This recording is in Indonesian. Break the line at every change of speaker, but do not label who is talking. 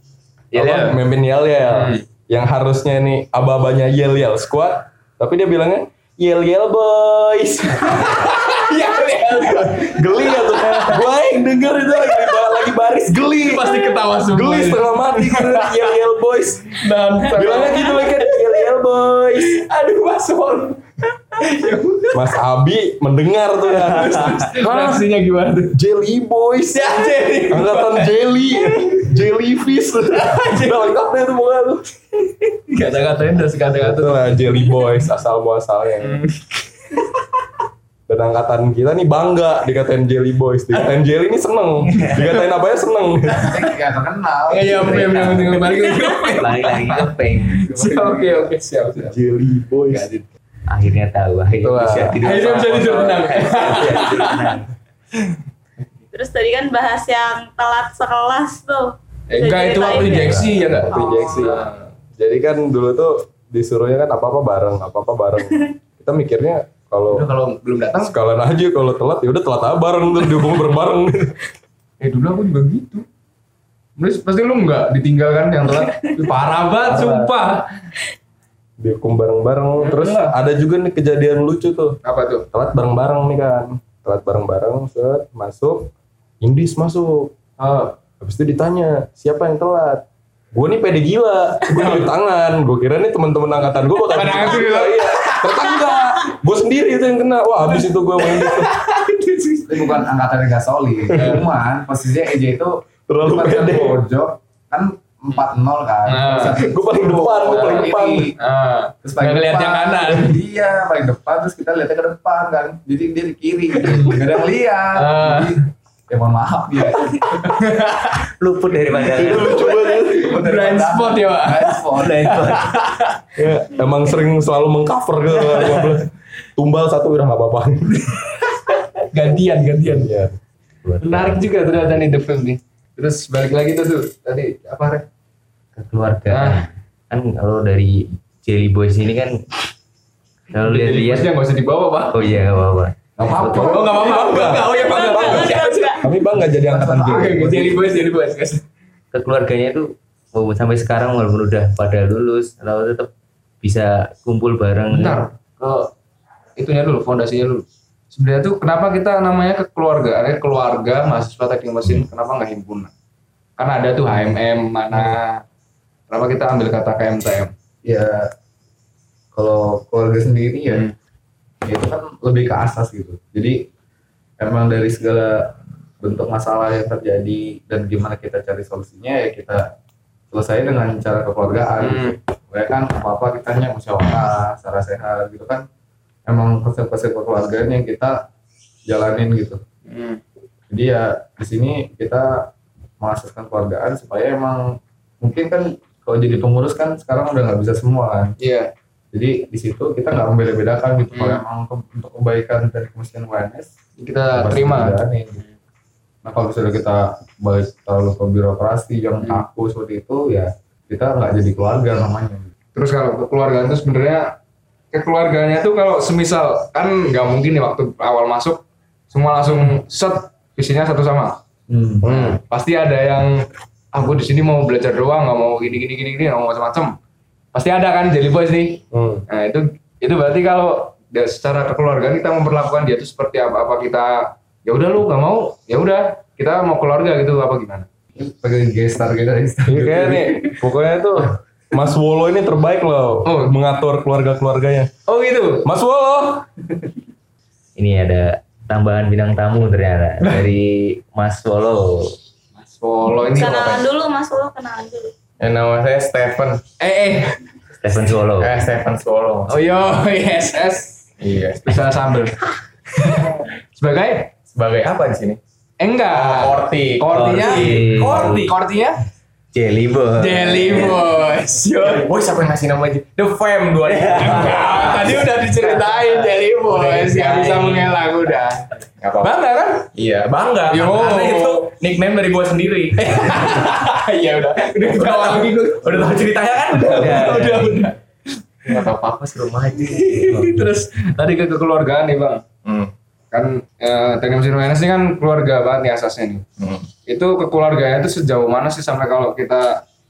Yel-yel.
apa, mimpin yel yel
Hmm.
yang harusnya nih ababanya yel yel squad tapi dia bilangnya yel yel boys geli ya tuh gue yang denger itu lagi, lagi baris geli
Pasti ketawa semua.
geli setengah mati karena yel yel boys
Dan
bilangnya gitu lagi kan yel yel boys
aduh Mas Warlap.
Mas Abi mendengar tuh kan
Reaksinya gimana tuh?
Jelly Boys ya
Jelly Boys.
angkatan Jelly Jellyfish udah lengkap deh tuh pokoknya tuh
Kata-katain udah sekata-kata.
itu lah Jelly Boys asal
Hmm.
muasalnya dan angkatan kita nih bangga dikatain Jelly Boys dikatain Jelly ini seneng dikatain apa ya seneng
Gak terkenal.
Iya, iya, Fem yang penting balik lagi.
Balik lagi ke Peng.
Siap, Oke, oke, siap, siap.
Jelly Boys
Akhirnya tahu akhirnya
Itulah.
bisa tidur.
Akhirnya bisa tidur tenang.
Bisa tidur tenang.
Terus tadi kan bahas yang telat sekelas tuh.
Eh, Enggak itu waktu
Ceritain ya.
injeksi ya enggak?
Waktu injeksi
Oh.
jadi kan dulu tuh disuruhnya kan apa apa bareng apa apa bareng kita mikirnya kalau
Udah kalau belum datang,
sekalian aja kalau telat ya udah telat aja bareng terus dihukum berbareng
eh dulu aku juga gitu. Terus pasti lu nggak ditinggalkan yang telat. Parah banget, sumpah.
dihukum bareng-bareng terus
Enggak.
ada juga nih kejadian lucu tuh
Apa tuh?
telat bareng-bareng nih kan telat bareng-bareng set masuk Indis masuk
Ah,
habis itu ditanya siapa yang telat gue nih pede gila gue ngambil tangan gue kira nih teman-teman angkatan gue bakal
Pada aku gitu.
Iya. ternyata enggak gue sendiri itu yang kena wah habis itu gue main gitu
Itu bukan angkatan yang gak solid. Cuman posisinya EJ itu
Iya. terlalu
pas yang
pede
pojok kan 4-0 kan.
Nah.
Terus habis
Gua paling
itu,
depan, gua paling
kiri.
depan.
ah.
Terus paling
Nggak ngeliat yang kanan.
Iya, paling depan terus kita lihatnya ke depan kan. Jadi dia di kiri. Gak ada lihat.
Ah.
Jadi ya mohon maaf dia.
luput dari
Iya.
pandangan
lucu banget
Blind spot ya, Pak.
Blind spot.
ya, emang sering selalu mengcover ke 15 tumbal satu udah nggak apa-apa
Gantian, gantian.
Iya.
Menarik juga ternyata nih The Film nih. Terus balik lagi tuh tuh tadi apa Rek? Ah.
keluarga kan kalau dari Jelly Boys ini kan kalau
Jadi,
lihat-lihat
nggak usah dibawa, Pak.
oh iya gak apa-apa
Gak apa-apa.
Oh, enggak apa-apa. Enggak, oh ya Pak. Enggak apa-apa.
kami bangga jadi angkatan
Oke,
gue
Oke, jadi bos, jadi bos. guys.
ke keluarganya tuh walaupun sampai sekarang walaupun udah pada lulus atau tetap bisa kumpul bareng
Bentar, ke itunya dulu, fondasinya dulu. Sebenarnya tuh kenapa kita namanya kekeluargaan, ya, keluarga mahasiswa teknik mesin, kenapa nggak himpunan? Karena ada tuh HMM mana. Kenapa kita ambil kata KMTM?
ya kalau keluarga sendiri ya,
Hmm.
ya itu kan lebih ke asas gitu jadi emang dari segala bentuk masalah yang terjadi dan gimana kita cari solusinya ya kita selesai dengan cara kekeluargaan
Hmm.
gitu. Kayak kan apa apa kita hanya musyawarah secara sehat gitu kan emang konsep-konsep kekeluargaan yang kita jalanin gitu jadi ya di sini kita menghasilkan keluargaan supaya emang mungkin kan kalau jadi pengurus kan sekarang udah nggak bisa semua kan
Iya.
jadi di situ kita nggak membeda-bedakan gitu
Hmm.
kalau emang ke- untuk kebaikan dari kementerian UNS
Kita
pasti
terima.
dijalanin. Nah kalau misalnya kita balik terlalu ke birokrasi yang
Hmm.
kaku seperti itu ya kita nggak jadi keluarga namanya.
Terus kalau kekeluargaan itu sebenarnya kekeluarganya tuh kalau semisal kan nggak mungkin nih waktu awal masuk semua langsung set visinya satu sama. Hmm. Pasti ada yang aku di sini mau belajar doang nggak mau gini gini gini gini nggak mau macam-macam. Pasti ada kan jadi boys nih.
hmm.
Nah itu itu berarti kalau da- secara kekeluargaan kita memperlakukan dia tuh seperti apa apa kita ya udah lu nggak mau ya udah kita mau keluarga gitu apa gimana?
Ini Pakai gestar gitu dari
Iya kayak nih, pokoknya tuh Mas Wolo ini terbaik loh
Oh.
mengatur keluarga-keluarganya.
Oh gitu.
Mas Wolo,
ini ada tambahan bintang tamu ternyata dari Mas Solo
Mas Polo ini
kenalan
apa?
dulu mas lo kenalan dulu
Ya, nama saya Stephen.
Eh eh.
Stephen Solo
Eh, Stephen Solo.
Oh yo yes yes.
Iya.
bisa sambel sebagai
Sebagai apa di sini?
eh,
Ah,
enggak
Korti.
kortinya
Korti.
korti kortinya
Jelly Boy
jelly boys yo
Boy, siapa yang ngasih nama aja? The Fam 2000.
Enggak, tadi udah diceritain jelly boys nggak bisa mengelak udah
Nggak apa-apa.
bangga kan
Iya, bangga.
Yo.
Karena itu nickname dari gua sendiri.
iya udah udah
Udah
ketawa lagi
tahu-
gue
Udah tahu ceritanya kan?
Udah,
udah.
udah.
udah. Nggak tahu apa-apa seru aja.
terus tadi ke kekeluargaan nih bang
Hmm.
kan eh, teknik mesin finance ini kan keluarga banget nih asasnya nih
Hmm.
itu kekeluarganya itu sejauh mana sih sampai kalau kita